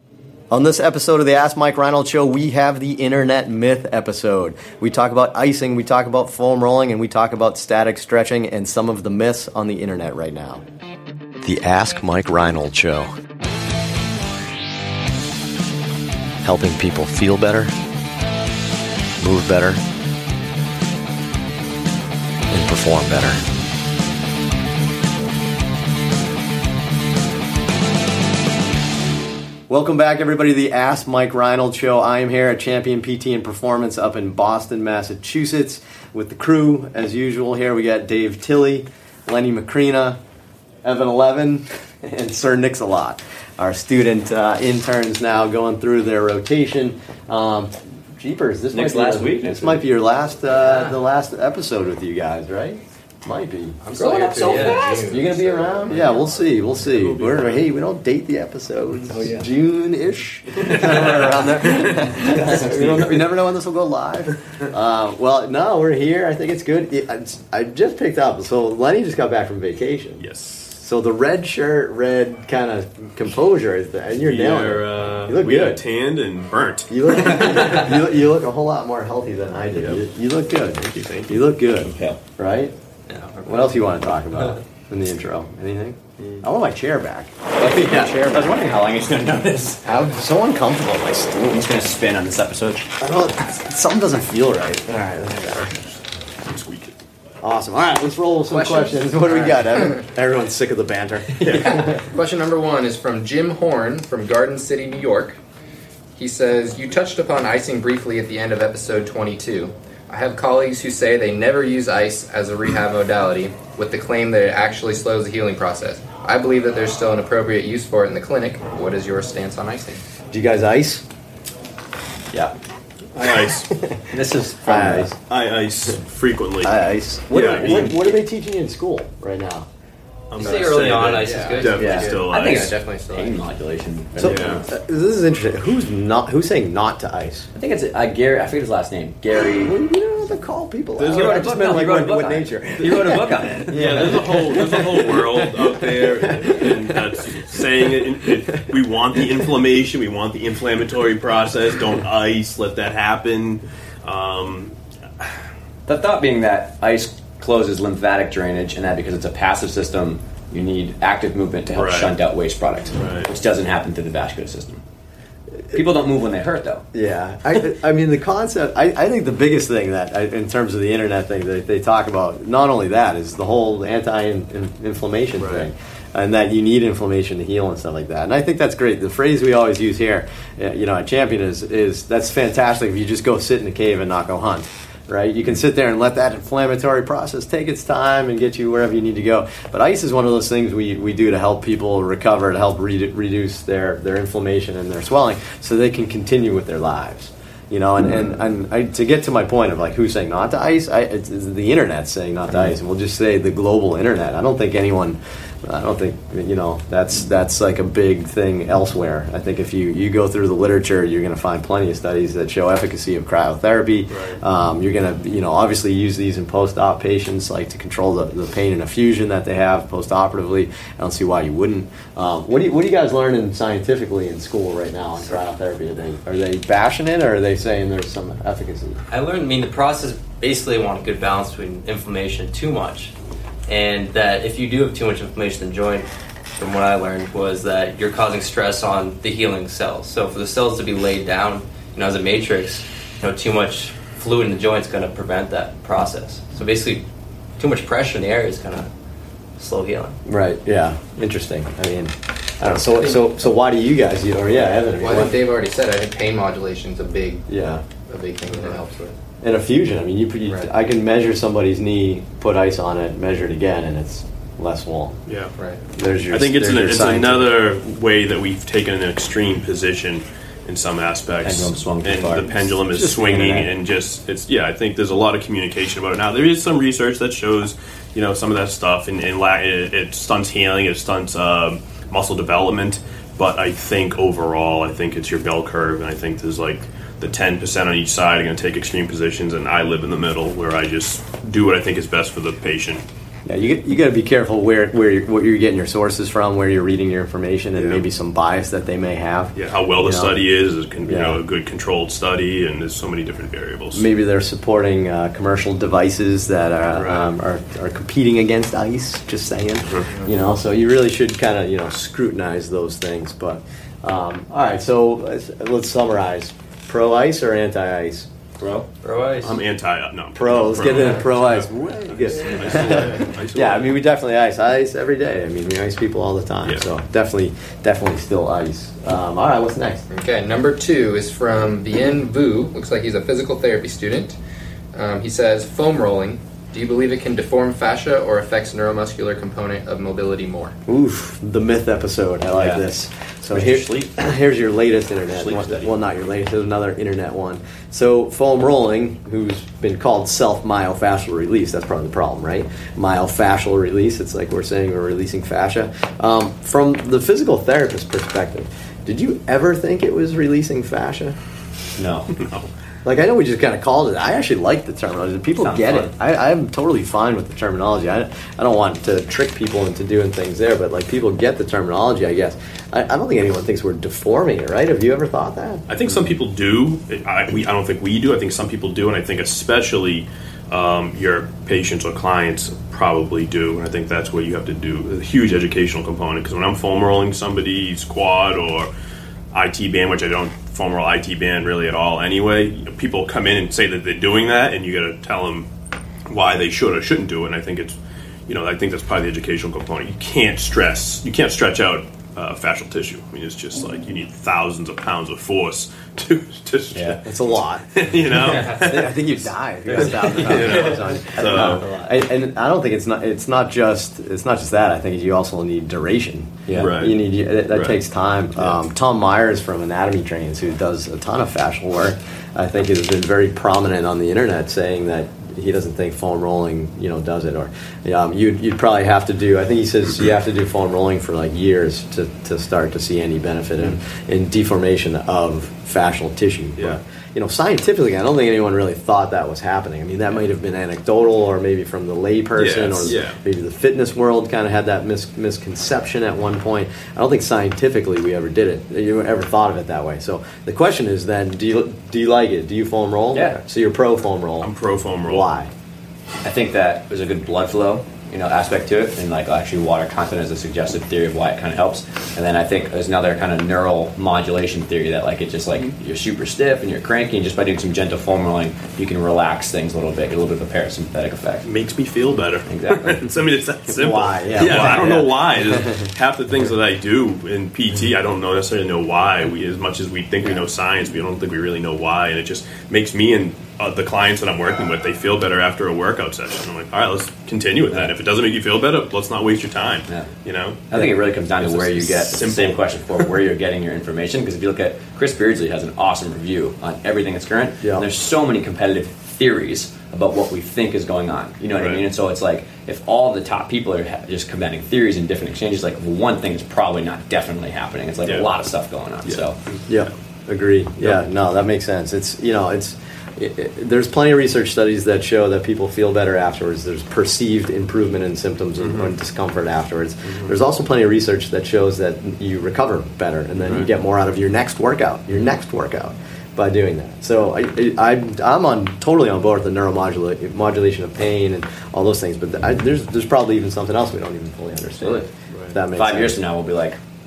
On this episode of the Ask Mike Reinold Show, we have the Internet Myth episode. We talk about icing, we talk about foam rolling, and we talk about static stretching and some of the myths on the internet right now. The Ask Mike Reinold Show. Helping people feel better, move better, and perform better. Welcome back, everybody, to the Ask Mike Reinold Show. I am here at Champion PT and Performance up in Boston, Massachusetts, with the crew. As usual, here we got Dave Tilley, Lenny Macrina, Evan Eleven, and Sir Nix-a-Lot, our student uh, interns now going through their rotation. Um, Jeepers, this Next might be last your- week, This might be your last, uh, Yeah. the last episode with you guys, right? Might be. I'm still here too, yeah, June. You're gonna be around? Yeah, we'll see. We'll see. We're, hey, we don't date the episodes. Oh, yeah. June-ish, around there. we, don't, we never know when this will go live. Uh, well, no, we're here. I think it's good. It, I, I just picked up. So Lenny just got back from vacation. Yes. So the red shirt, red kind of composure is that, and you're we nailing are, it. uh, You look we good. are tanned and burnt. You look, you, look, you look a whole lot more healthy than I do. Yep. You, you look good. Thank you, thank You look good, Yeah. right? Yeah. What else you want to talk about in the intro? Anything? Mm. I want my chair back. yeah. I was wondering how long he's going to know this. I'm so uncomfortable in my stool. I'm just going to spin on this episode. I don't. Something doesn't feel right. All right, that's better. Tweak it. Awesome. All right, let's roll with some Questions? questions. What do we got, Evan? Everyone's sick of the banter. Question number one is from Jim Horn from Garden City, New York. He says, You touched upon icing briefly at the end of episode 22. I have colleagues who say they never use ice as a rehab modality with the claim that it actually slows the healing process. I believe that there's still an appropriate use for it in the clinic. What is your stance on icing? Do you guys ice? Yeah. I ice. This is from I ice. I ice frequently. I ice. What, Yeah, are, I mean- what, what are they teaching you in school right now? I'm You say early on that ice is good? Definitely Yeah. still I think ice. it's Definitely still pain ice. modulation. So Yeah. uh, this is interesting. Who's not? Who's saying not to ice? I think it's uh, Gary. I forget his last name. Gary. You don't have to call people There's out. a- I just meant he like wrote a what, book what on it. nature. He wrote a book on it. Yeah, there's a whole there's a whole world out there and that's saying it, it, we want the inflammation, we want the inflammatory process. Don't ice, let that happen. Um, The thought being that ice closes lymphatic drainage, and that because it's a passive system, you need active movement to help Right. shunt out waste product, Right. which doesn't happen through the vascular system. People don't move when they hurt, though. Yeah, I, I mean the concept. I, I think the biggest thing that, I, in terms of the internet thing that they talk about, not only that is the whole anti-inflammation Right. thing, and that you need inflammation to heal and stuff like that. And I think that's great. The phrase we always use here, you know, at Champion is is that's fantastic. If you just go sit in a cave and not go hunt. Right, you can sit there and let that inflammatory process take its time and get you wherever you need to go. But ice is one of those things we, we do to help people recover, to help re- reduce their, their inflammation and their swelling, so they can continue with their lives you know? And, mm-hmm. and, and I, to get to my point of like who's saying not to ice I, it's, it's the internet saying not to mm-hmm. ice. And we'll just say the global internet. I don't think anyone i don't think you know that's that's like a big thing elsewhere. I think if you you go through the literature you're going to find plenty of studies that show efficacy of cryotherapy. Right. um, you're going to you know obviously use these in post-op patients like to control the, the pain and effusion that they have post-operatively. I don't see why you wouldn't. Um, what do you what do you guys learning scientifically in school right now on cryotherapy? Are they are they bashing it or are they saying there's some efficacy? I learned, I mean, the process basically want a good balance between inflammation and too much. And that if you do have too much inflammation in the joint, from what I learned, was that you're causing stress on the healing cells. So for the cells to be laid down, you know, as a matrix, you know, too much fluid in the joint is going to prevent that process. So basically, too much pressure in the area is going to slow healing. right yeah interesting i mean I don't know, so so so why do you guys you or yeah Evan, I mean, Well, I think what- Dave already said. I think pain modulation is a big, yeah a big thing that it helps with. And effusion. I mean, you, you Right. I can measure somebody's knee, put ice on it, measure it again, and it's less wall. Yeah. Right. There's your. I think it's, an, it's another way that we've taken an extreme position in some aspects. Pendulum swung too and far. the pendulum is Just swinging, internet. and just it's yeah. I think there's a lot of communication about it now. There is some research that shows you know some of that stuff, and, and la- it, it stunts healing, it stunts um, muscle development. But I think overall, I think it's your bell curve, and I think there's like the 10% on each side are going to take extreme positions, and I live in the middle where I just do what I think is best for the patient. Yeah, you you got to be careful where where you're, what you're getting your sources from, where you're reading your information, and Yeah. maybe some bias that they may have. Yeah, how well the You know, study is, is con- you Yeah. know, a good controlled study, and there's so many different variables. Maybe they're supporting uh, commercial devices that are, Right. um, are are competing against ice. Just saying, you know. So you really should kind of you know scrutinize those things. But um, all right, so let's, let's summarize: pro ice or anti ice? Bro? Pro ice. I'm anti. No, Pro. Let's get into pro ice. Way. Ice Yeah, I mean, we definitely ice. Ice every day. I mean, we ice people all the time. Yeah. So definitely, definitely still ice. Um, all right, what's next? Okay, number two is from Bien Vu. Looks like he's a physical therapy student. Um, he says, foam rolling. Do you believe it can deform fascia or affects neuromuscular component of mobility more? Oof, the myth episode. I like Yeah. this. So Mr. here, Sleep. here's your latest internet. Sleep one, study. well, not your latest. There's another internet one. So foam rolling, who's been called self myofascial release. That's probably the problem, right? Myofascial release. It's like we're saying we're releasing fascia. Um, from the physical therapist perspective, did you ever think it was releasing fascia? No. No. Like I know we just kind of called it. I actually like the terminology. People Sounds get fun. it. I, I'm totally fine with the terminology. I, I don't want to trick people into doing things there, but like people get the terminology. I guess. I, I don't think anyone thinks we're deforming it, right? Have you ever thought that? I think some people do. I, we, I don't think we do. I think some people do, and I think especially um, your patients or clients probably do. And I think that's where you have to do a huge educational component. Because when I'm foam rolling somebody's quad or IT band, which I don't foam roll IT band really at all anyway, you know, people come in and say that they're doing that, and you got to tell them why they should or shouldn't do it. And I think it's, you know, I think that's of the educational component. You can't stress, you can't stretch out uh, fascial tissue. I mean, it's just like you need thousands of pounds of force to to Yeah. It's a lot. you know. I think you die if you have a thousand pounds on you. So- No, I- and I don't think it's not. It's not just. It's not just that. I think you also need duration. Yeah. Right. You need that, that Right. takes time. Um, Tom Myers from Anatomy Trains, who does a ton of fascial work, I think has been very prominent on the internet, saying that he doesn't think foam rolling, you know, does it. Or um, you'd, you'd probably have to do. I think he says you have to do foam rolling for like years to, to start to see any benefit in, in deformation of fascial tissue. Yeah. But, you know, scientifically, I don't think anyone really thought that was happening. I mean, that might have been anecdotal, or maybe from the layperson, Yeah, or yeah. maybe the fitness world kind of had that mis- misconception at one point. I don't think scientifically we ever did it. You ever thought of it that way? So the question is then, do you do you like it? Do you foam roll? Yeah. So you're pro foam roll. I'm pro foam roll. Why? I think that there's a good blood flow, you know, aspect to it, and like actually water content is a suggested theory of why it kind of helps. And then I think there's another kind of neural modulation theory that like it just like mm-hmm. you're super stiff and you're cranky, and just by doing some gentle foam rolling, you can relax things a little bit, get a little bit of a parasympathetic effect. Makes me feel better. Exactly. I mean, it's that simple. Why? Yeah, Yeah, why? I don't Yeah. know why. Just half the things that I do in PT, I don't know necessarily know why. We, as much as we think we know science, we don't think we really know why, and it just makes me and uh, the clients that I'm working with they feel better after a workout session. I'm like, all right, let's continue with that. If it doesn't make you feel better, let's not waste your time. Yeah. You know. I think it really comes down to where you get it's the same question for where you're getting your information. Because if you look at Chris Beardsley has an awesome review on everything that's current. Yeah. And there's so many competitive theories about what we think is going on. You know what I mean? And so it's like if all the top people are ha- just combating theories in different exchanges, like one thing is probably not definitely happening. It's like Yeah. a lot of stuff going on. Yeah. So Yeah, agree. Yeah, no, that makes sense. It's you know, it's it, it- there's plenty of research studies that show that people feel better afterwards. There's perceived improvement in symptoms and, and discomfort afterwards. There's also plenty of research that shows that you recover better and then you get more out of your next workout. Your next workout. By doing that, so I, I, I'm on totally on board with the neuromodulation modulation of pain and all those things. But I, there's there's probably even something else we don't even fully understand. Absolutely. If that makes five sense. years from now, we'll be like,